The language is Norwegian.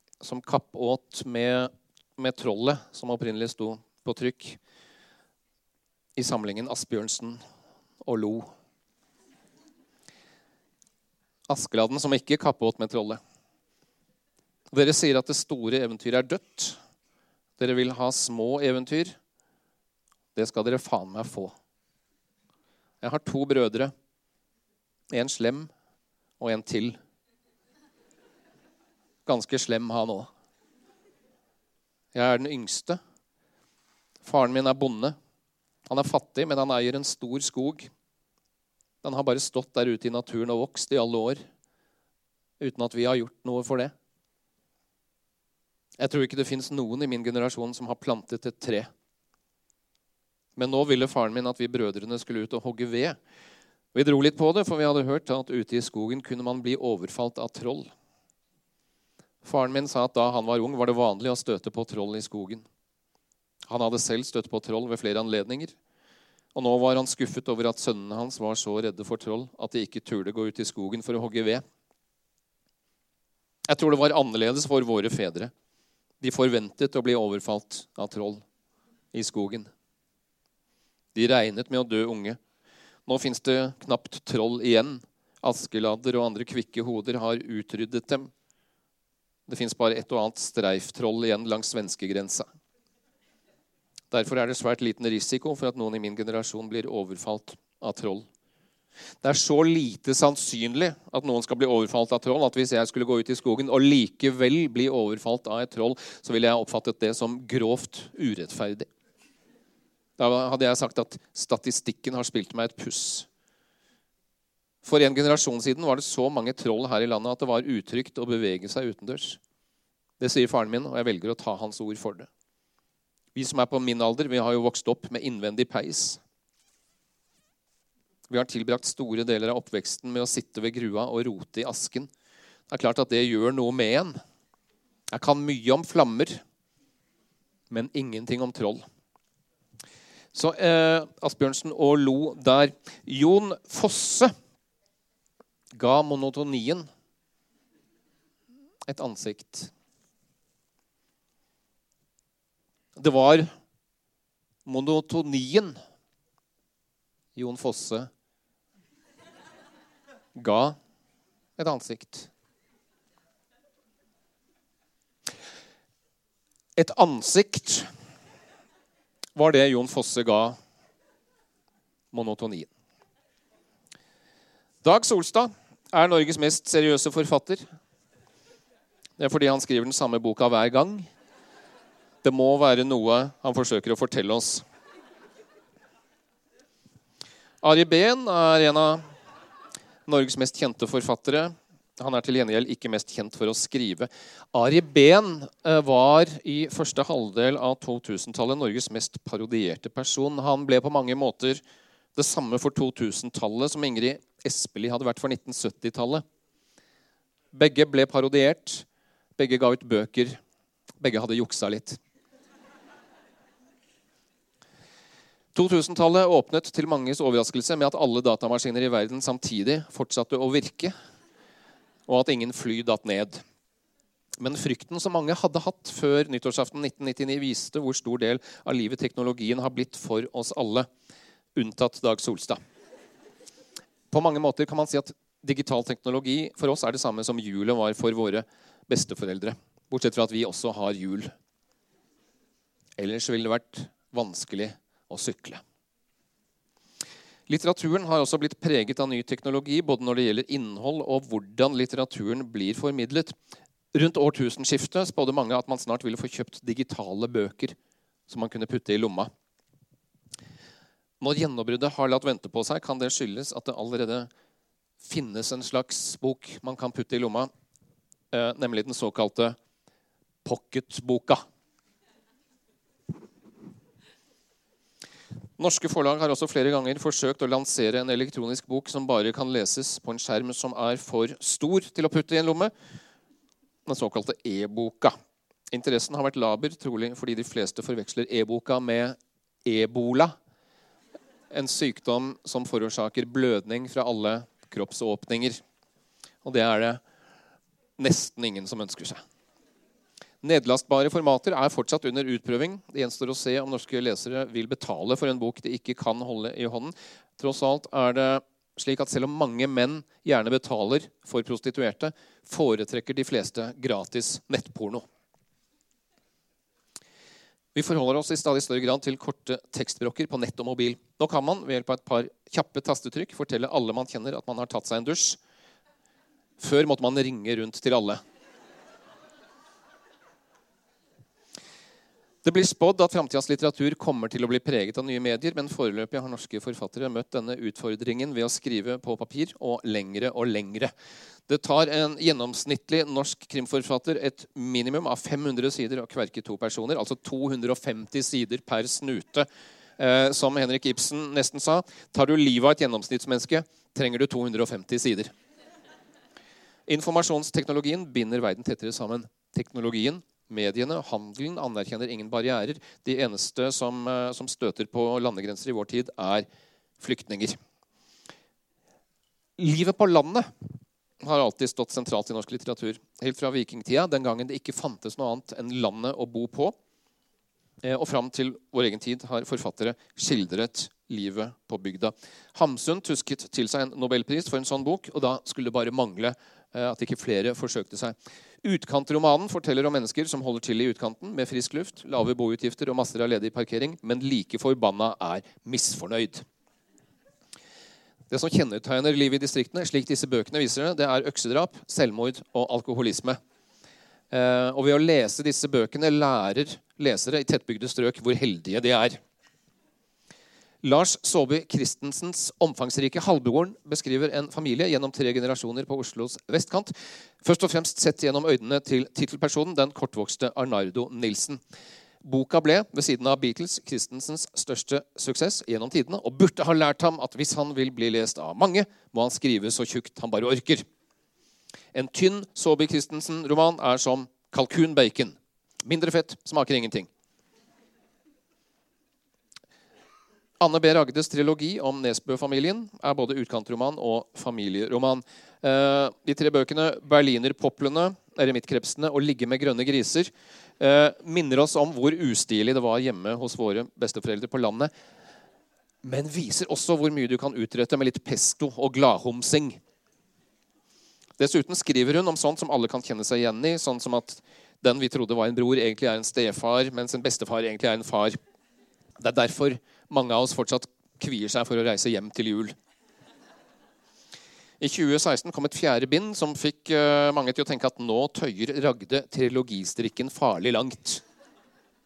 som kappåt med med trollet som opprinnelig sto på trykk i samlingen Asbjørnsen og lo. Askeladden som ikke kappåt med trollet. Dere sier at det store eventyret er dødt. Dere vil ha små eventyr. Det skal dere faen meg få. Jeg har to brødre. En slem og en til. Ganske slem, han òg. Jeg er den yngste. Faren min er bonde. Han er fattig, men han eier en stor skog. Den har bare stått der ute i naturen og vokst i alle år uten at vi har gjort noe for det. Jeg tror ikke det fins noen i min generasjon som har plantet et tre. Men nå ville faren min at vi brødrene skulle ut og hogge ved. Vi dro litt på det, for vi hadde hørt at ute i skogen kunne man bli overfalt av troll. Faren min sa at da han var ung, var det vanlig å støte på troll i skogen. Han hadde selv støtt på troll ved flere anledninger. Og nå var han skuffet over at sønnene hans var så redde for troll at de ikke turde gå ut i skogen for å hogge ved. Jeg tror det var annerledes for våre fedre. De forventet å bli overfalt av troll i skogen. De regnet med å dø unge. Nå fins det knapt troll igjen. Askeladder og andre kvikke hoder har utryddet dem. Det fins bare et og annet streiftroll igjen langs svenskegrensa. Derfor er det svært liten risiko for at noen i min generasjon blir overfalt av troll. Det er så lite sannsynlig at noen skal bli overfalt av troll, at hvis jeg skulle gå ut i skogen og likevel bli overfalt av et troll, så ville jeg oppfattet det som grovt urettferdig. Da hadde jeg sagt at statistikken har spilt meg et puss. For en generasjon siden var det så mange troll her i landet at det var utrygt å bevege seg utendørs. Det sier faren min, og jeg velger å ta hans ord for det. Vi som er på min alder, vi har jo vokst opp med innvendig peis. Vi har tilbrakt store deler av oppveksten med å sitte ved grua og rote i asken. Det er klart at det gjør noe med en. Jeg kan mye om flammer, men ingenting om troll. Så eh, Asbjørnsen og Lo der. Jon Fosse ga monotonien et ansikt. Det var monotonien Jon Fosse ga et ansikt. Et ansikt var det Jon Fosse ga monotonien. Dag Solstad er Norges mest seriøse forfatter. Det er fordi han skriver den samme boka hver gang. Det må være noe han forsøker å fortelle oss. Ari Behn er en av Norges mest kjente forfattere. Han er til gjengjeld ikke mest kjent for å skrive. Ari Behn eh, var i første halvdel av 2000-tallet Norges mest parodierte person. Han ble på mange måter det samme for 2000-tallet som Ingrid Espelid hadde vært for 1970-tallet. Begge ble parodiert, begge ga ut bøker, begge hadde juksa litt. 2000-tallet åpnet til manges overraskelse med at alle datamaskiner i verden samtidig fortsatte å virke, og at ingen fly datt ned. Men frykten som mange hadde hatt før nyttårsaften 1999, viste hvor stor del av livet teknologien har blitt for oss alle, unntatt Dag Solstad. På mange måter kan man si at digital teknologi for oss er det samme som julet var for våre besteforeldre. Bortsett fra at vi også har jul. Ellers ville det vært vanskelig å sykle. Litteraturen har også blitt preget av ny teknologi, både når det gjelder innhold og hvordan litteraturen blir formidlet. Rundt årtusenskiftet spådde mange at man snart ville få kjøpt digitale bøker som man kunne putte i lomma. Når gjennombruddet har latt vente på seg, kan det skyldes at det allerede finnes en slags bok man kan putte i lomma, eh, nemlig den såkalte pocketboka. Norske forlag har også flere ganger forsøkt å lansere en elektronisk bok som bare kan leses på en skjerm som er for stor til å putte i en lomme. Den såkalte e-boka. Interessen har vært laber, trolig fordi de fleste forveksler e-boka med ebola. En sykdom som forårsaker blødning fra alle kroppsåpninger. Og det er det nesten ingen som ønsker seg. Nedlastbare formater er fortsatt under utprøving. Det gjenstår å se om norske lesere vil betale for en bok de ikke kan holde i hånden. Tross alt er det slik at selv om mange menn gjerne betaler for prostituerte, foretrekker de fleste gratis nettporno. Vi forholder oss i stadig større grad til korte tekstbrokker på nett og mobil. Nå kan man ved hjelp av et par kjappe tastetrykk fortelle alle man kjenner, at man har tatt seg en dusj. Før måtte man ringe rundt til alle. Det blir spådd at framtidas litteratur kommer til å bli preget av nye medier, men foreløpig har norske forfattere møtt denne utfordringen ved å skrive på papir og lengre og lengre. Det tar en gjennomsnittlig norsk krimforfatter et minimum av 500 sider å kverke to personer, altså 250 sider per snute. Eh, som Henrik Ibsen nesten sa, tar du livet av et gjennomsnittsmenneske, trenger du 250 sider. Informasjonsteknologien binder verden tettere sammen. Teknologien Mediene, handelen, anerkjenner ingen barrierer. De eneste som, eh, som støter på landegrenser i vår tid, er flyktninger. Livet på landet har alltid stått sentralt i norsk litteratur. Helt fra vikingtida, den gangen det ikke fantes noe annet enn landet å bo på. Eh, og fram til vår egen tid har forfattere skildret livet på bygda. Hamsun tusket til seg en nobelpris for en sånn bok, og da skulle det bare mangle at ikke flere forsøkte seg. Utkantromanen forteller om mennesker som holder til i utkanten med frisk luft, lave boutgifter og masser av ledig parkering, men like forbanna er misfornøyd. Det som kjennetegner livet i distriktene, slik disse bøkene viser det, det er øksedrap, selvmord og alkoholisme. Eh, og ved å lese disse bøkene lærer lesere i tettbygde strøk hvor heldige de er. Lars Saabye Christensens omfangsrike halvbroren beskriver en familie gjennom tre generasjoner på Oslos vestkant. Først og fremst sett gjennom øynene til tittelpersonen, den kortvokste Arnardo Nilsen. Boka ble, ved siden av Beatles, Christensens største suksess gjennom tidene, og burde ha lært ham at hvis han vil bli lest av mange, må han skrive så tjukt han bare orker. En tynn Saabye Christensen-roman er som kalkunbacon. Mindre fett, smaker ingenting. Anne B. Ragdes trilogi om Nesbø-familien er både utkantroman og familieroman. Eh, de tre bøkene 'Berlinerpoplene', 'Eremittkrepsene' og 'Ligge med grønne griser' eh, minner oss om hvor ustilig det var hjemme hos våre besteforeldre på landet. Men viser også hvor mye du kan utrette med litt pesto og gladhomsing. Dessuten skriver hun om sånt som alle kan kjenne seg igjen i. Sånn som at den vi trodde var en bror, egentlig er en stefar, mens en bestefar egentlig er en far. Det er derfor mange av oss fortsatt kvier seg for å reise hjem til jul. I 2016 kom et fjerde bind som fikk uh, mange til å tenke at nå tøyer Ragde trilogistrikken farlig langt.